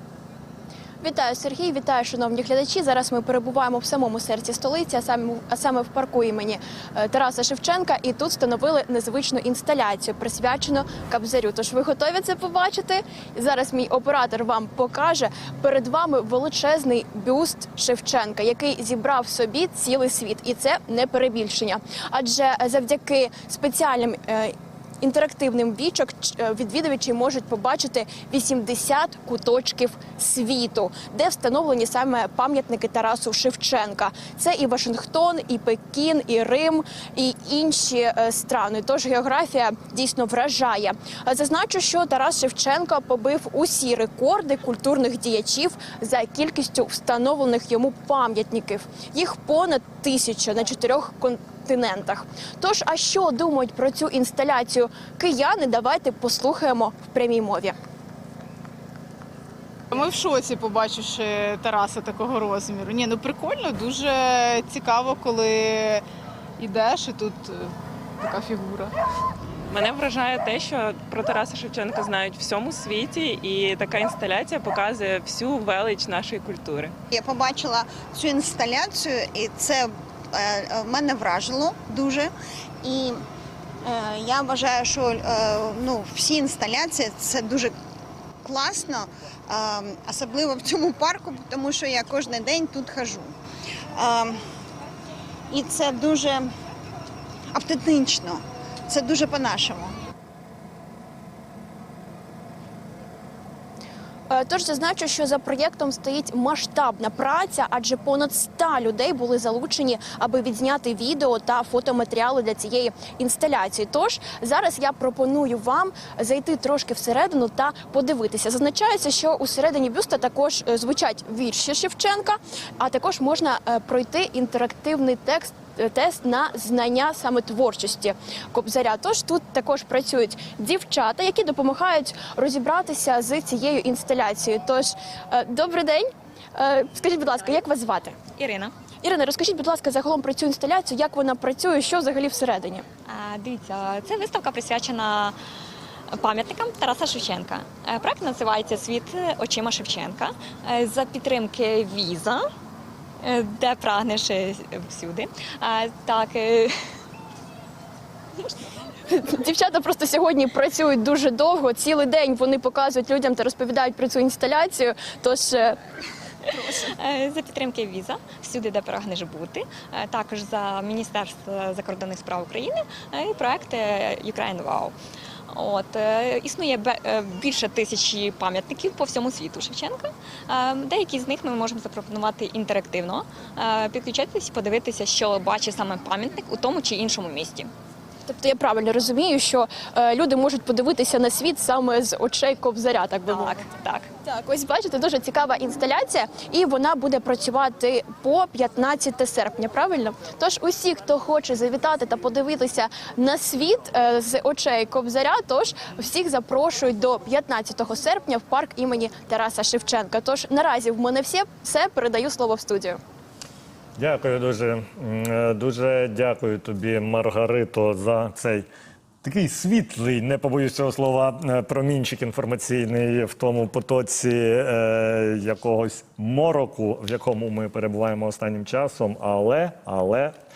Вітаю, Сергій, вітаю, шановні глядачі. Зараз ми перебуваємо в самому серці столиці, а саме, а саме в парку імені е, Тараса Шевченка. І тут встановили незвичну інсталяцію, присвячену Кабзарю. Тож ви готові це побачити? Зараз мій оператор вам покаже перед вами величезний бюст Шевченка, який зібрав собі цілий світ, і це не перебільшення. Адже е, завдяки спеціальним. Інтерактивним вічок е, відвідувачі можуть побачити 80 куточків світу, де встановлені саме пам'ятники Тарасу Шевченка. Це і Вашингтон, і Пекін, і Рим, і інші е, страни. Тож географія дійсно вражає. Зазначу, що Тарас Шевченко побив усі рекорди культурних діячів за кількістю встановлених йому пам'ятників. Їх понад тисяча на чотирьох континентах. Тож, а що думають про цю інсталяцію кияни? Давайте послухаємо в прямій мові. Ми в шоці, побачивши Тараса такого розміру. Ні, ну прикольно, дуже цікаво, коли йдеш і тут е, така фігура. Мене вражає те, що про Тараса Шевченка знають в всьому світі, і така інсталяція показує всю велич нашої культури. Я побачила цю інсталяцію, і це мене вражило дуже. І е, я вважаю, що е, ну, всі інсталяції це дуже класно, е, особливо в цьому парку, тому що я кожен день тут хожу. Е, і це дуже автентично, це дуже по-нашому. Е, Тож зазначу, що за проєктом стоїть масштабна праця, адже понад 100 людей були залучені, аби відзняти відео та фотоматеріали для цієї інсталяції. Тож зараз я пропоную вам зайти трошки всередину та подивитися. Зазначається, що у середині бюста також е, звучать вірші Шевченка, а також можна е, пройти інтерактивний текст. Е, Тест на знання саме творчості Кобзаря. Тож тут також працюють дівчата, які допомагають розібратися з цією інсталяцією. Тож, е, добрий день. Е, Скажіть, будь ласка, як вас звати? Ірина, Ірина, розкажіть, будь ласка, загалом про цю інсталяцію, як вона працює, що взагалі всередині? а, дивіться, це виставка присвячена пам'ятникам Тараса Шевченка. Проект називається Світ очима Шевченка за підтримки віза, де прагнеш е, всюди. А, Так, е, Дівчата просто сьогодні працюють дуже довго. Цілий день вони показують людям та розповідають про цю інсталяцію. Тож е, е, за підтримки віза, всюди, де прагнеш бути. Е, Також за Міністерство закордонних справ України е, і проект е, Ukraine Wow. От е, існує е, більше тисячі пам'ятників по всьому світу Шевченка. Е, Деякі з них ми можемо запропонувати інтерактивно, підключатися, подивитися, що бачить саме пам'ятник у тому чи іншому місті. Тобто я правильно розумію, що е, люди можуть подивитися на світ саме з очей Кобзаря, так би Так, мовити. так. Так, ось бачите, дуже цікава інсталяція, і вона буде працювати по 15 серпня. Правильно? Тож усі, хто хоче завітати та подивитися на світ е, з очей Кобзаря, тож всіх запрошують до 15 серпня в парк імені Тараса Шевченка. Тож наразі в мене все, все передаю слово в студію. Дякую дуже. Е, Дуже дякую тобі, Маргарито, за цей такий світлий, не побоюсь цього слова, е, промінчик інформаційний в тому потоці е, якогось мороку, в якому ми перебуваємо останнім часом. Але, але.